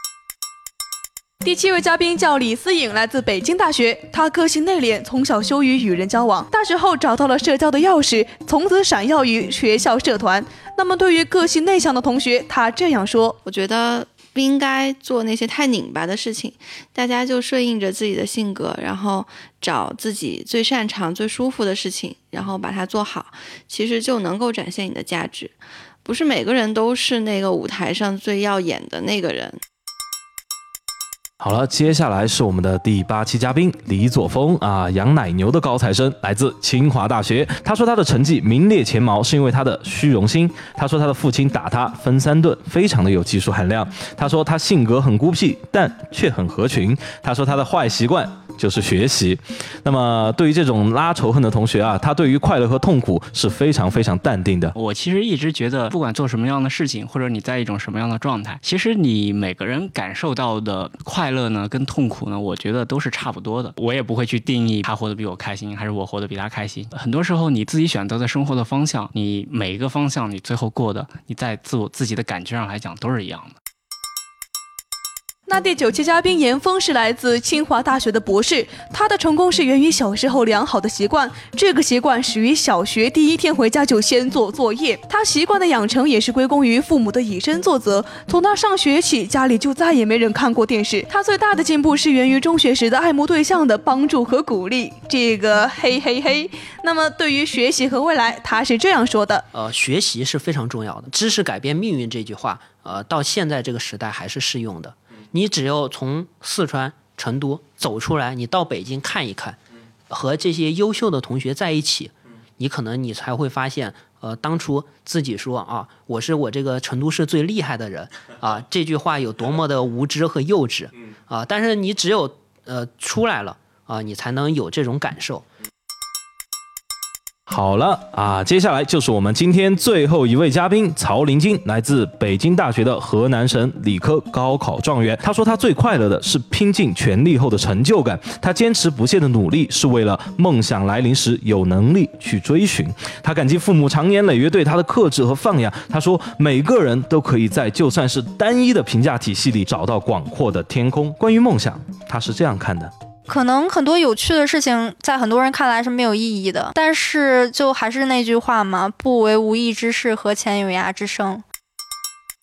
第七位嘉宾叫李思颖，来自北京大学。他个性内敛，从小羞于与人交往。大学后找到了社交的钥匙，从此闪耀于学校社团。那么，对于个性内向的同学，他这样说：“我觉得不应该做那些太拧巴的事情，大家就顺应着自己的性格，然后找自己最擅长、最舒服的事情，然后把它做好，其实就能够展现你的价值。不是每个人都是那个舞台上最耀眼的那个人。”好了，接下来是我们的第八期嘉宾李左峰啊，养奶牛的高材生，来自清华大学。他说他的成绩名列前茅是因为他的虚荣心。他说他的父亲打他分三顿，非常的有技术含量。他说他性格很孤僻，但却很合群。他说他的坏习惯。就是学习。那么，对于这种拉仇恨的同学啊，他对于快乐和痛苦是非常非常淡定的。我其实一直觉得，不管做什么样的事情，或者你在一种什么样的状态，其实你每个人感受到的快乐呢，跟痛苦呢，我觉得都是差不多的。我也不会去定义他活得比我开心，还是我活得比他开心。很多时候，你自己选择的生活的方向，你每一个方向，你最后过的，你在自我自己的感觉上来讲，都是一样的。那第九期嘉宾严峰是来自清华大学的博士，他的成功是源于小时候良好的习惯。这个习惯始于小学第一天回家就先做作业。他习惯的养成也是归功于父母的以身作则。从他上学起，家里就再也没人看过电视。他最大的进步是源于中学时的爱慕对象的帮助和鼓励。这个嘿嘿嘿。那么对于学习和未来，他是这样说的：呃，学习是非常重要的，知识改变命运这句话，呃，到现在这个时代还是适用的。你只要从四川成都走出来，你到北京看一看，和这些优秀的同学在一起，你可能你才会发现，呃，当初自己说啊，我是我这个成都市最厉害的人啊，这句话有多么的无知和幼稚啊！但是你只有呃出来了啊，你才能有这种感受。好了啊，接下来就是我们今天最后一位嘉宾曹林金，来自北京大学的河南省理科高考状元。他说他最快乐的是拼尽全力后的成就感，他坚持不懈的努力是为了梦想来临时有能力去追寻。他感激父母长年累月对他的克制和放养。他说每个人都可以在就算是单一的评价体系里找到广阔的天空。关于梦想，他是这样看的。可能很多有趣的事情在很多人看来是没有意义的，但是就还是那句话嘛，不为无益之事，何钱有涯之生。